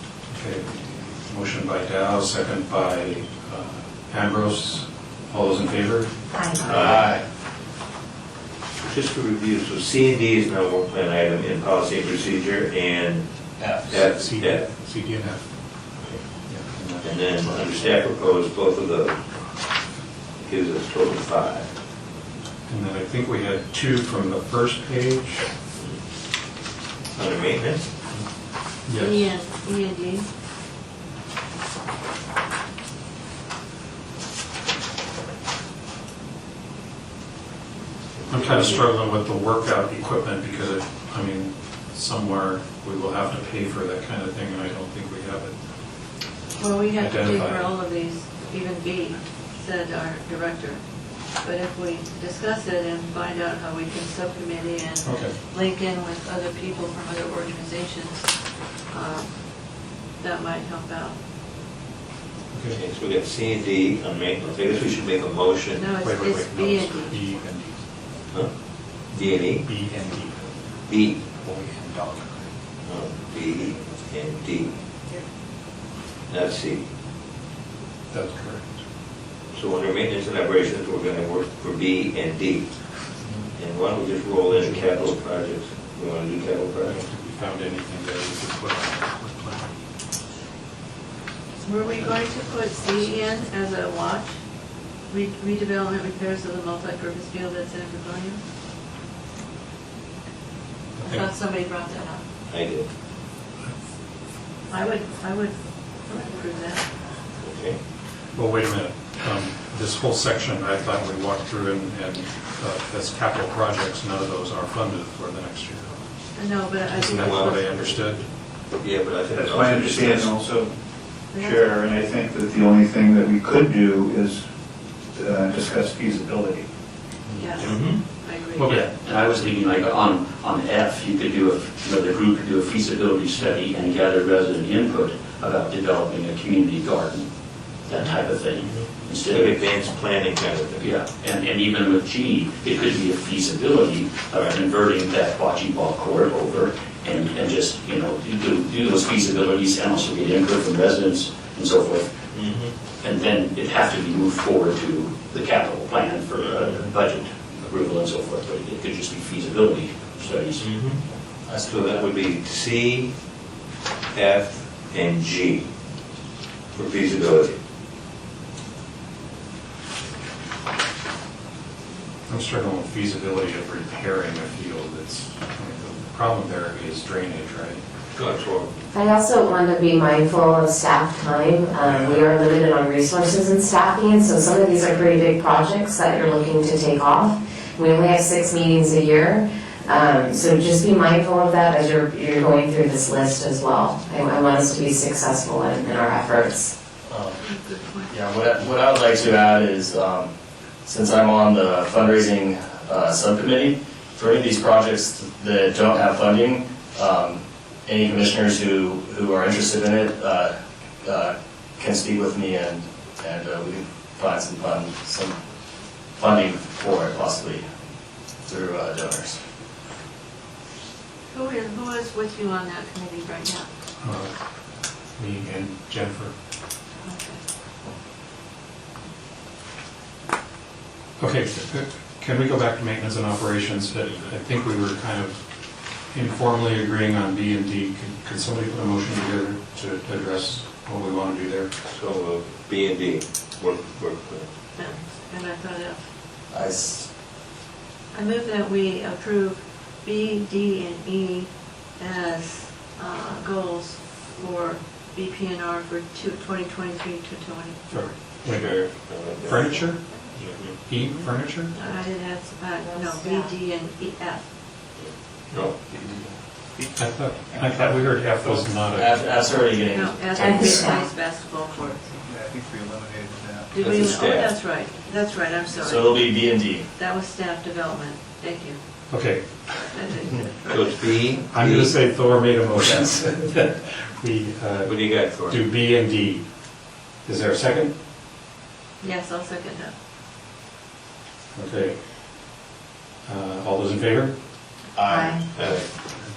Okay, motion by Dow, second by uh, Ambrose. All those in favor? Aye. Just for review, so C and D is now one plan item in policy and procedure, and F, C- F. CD and F. And then under staff proposed, both of those gives us total five. And then I think we had two from the first page. Under maintenance, Yes, E and D. I'm kind of struggling with the workout equipment because, it- I mean, somewhere we will have to pay for that kind of thing, and I don't think we have it. Well, we have to do for Identify. all of these, even B, said our director. But if we discuss it and find out how we can subcommittee and Okay. link in with other people from other organizations, uh, that might help out. Okay. okay, so we got C and D on maintenance, I guess we should make a motion. No, it's Wait, wait, it's wait, no, B it's and D. B and Huh? D and E? D. B and D. D. Boy and dog. No, Oh, B E and D, not C. That's correct. So under maintenance and operations, we're gonna work for B and D. And why don't we just roll in capital projects? We wanna do capital I don't projects? think we found anything that we could put on with planning. Were we going to put C in as a watch? Re- Redevelopment repairs of the multipurpose field at San Antonio? I I think- thought somebody brought that up. I did, I would, I would I would approve that. okay. Well, wait a minute. Um, This whole section, I thought we walked through and, and uh, as capital projects, none of those are funded for the next year. No, but I Isn't think. that that's what what- I understood? Yeah, but I think. That's my understanding also, Chair, and I think that the only thing that we could do is uh, discuss feasibility. Yeah, Mhm. I agree. Mm-hmm. Okay. Yeah, and I was thinking like on, on F, you could do a, you know, the group could do a feasibility study and gather resident input about developing a community garden, that type of thing. Instead of Instead of, advanced planning kind of thing. yeah, and, and even with G, it could be a feasibility of converting that bocce ball court over and, and just, you know, do, do those feasibilities and also get input from residents and so forth. Mhm. And then it'd have to be moved forward to the capital plan for uh, budget approval and so forth, but it could just be feasibility studies. mm-hmm. So that would be C, F, and G for feasibility. I'm struggling with feasibility of repairing a field. It's, I mean, the problem there is drainage, right? Control. I also want to be mindful of staff time. Um, We are limited on resources and staffing, so some of these are pretty big projects that you're looking to take off. We only have six meetings a year, um, so just be mindful of that as you're, you're going through this list as well. I I want us to be successful in in our efforts. Um, Good point. Yeah, what I, what I would like to add is, um, since I'm on the fundraising, uh, subcommittee, for any of these projects that don't have funding, um, any commissioners who, who are interested in it, uh, uh, can speak with me and, and uh, we can find some fund, some funding for it possibly through uh, donors. Who is, who is with you on that committee right now? Uh, Me and Jennifer. Okay. Okay, uh, can we go back to maintenance and operations? I I think we were kind of informally agreeing on B and D. Could- Could somebody put a motion together to address what we want to do there? So uh, B and D, work, work plan. And I thought of, I s- I move that we approve B, D, and E as uh, goals for BPNR for two- 2023 to 20. Sure. Sure. I like that. Furniture? Mhm. E, furniture? I didn't have, uh, no, B, D, and E, F. No, I thought, I thought we heard F was not a, af- after already E. getting. No, F F is is ice basketball courts. Yeah, I think we eliminated that. Did That's we, a oh, staff. that's right, that's right, I'm So sorry. it'll be B and D. That was staff development, thank you. okay. I did- so it's B. I'm going to D. say Thor made a motion. that We uh, What do you got for it? do B and D. Is there a second? Yes, I'll second that. Okay. Uh, All those in favor? Aye. Uh,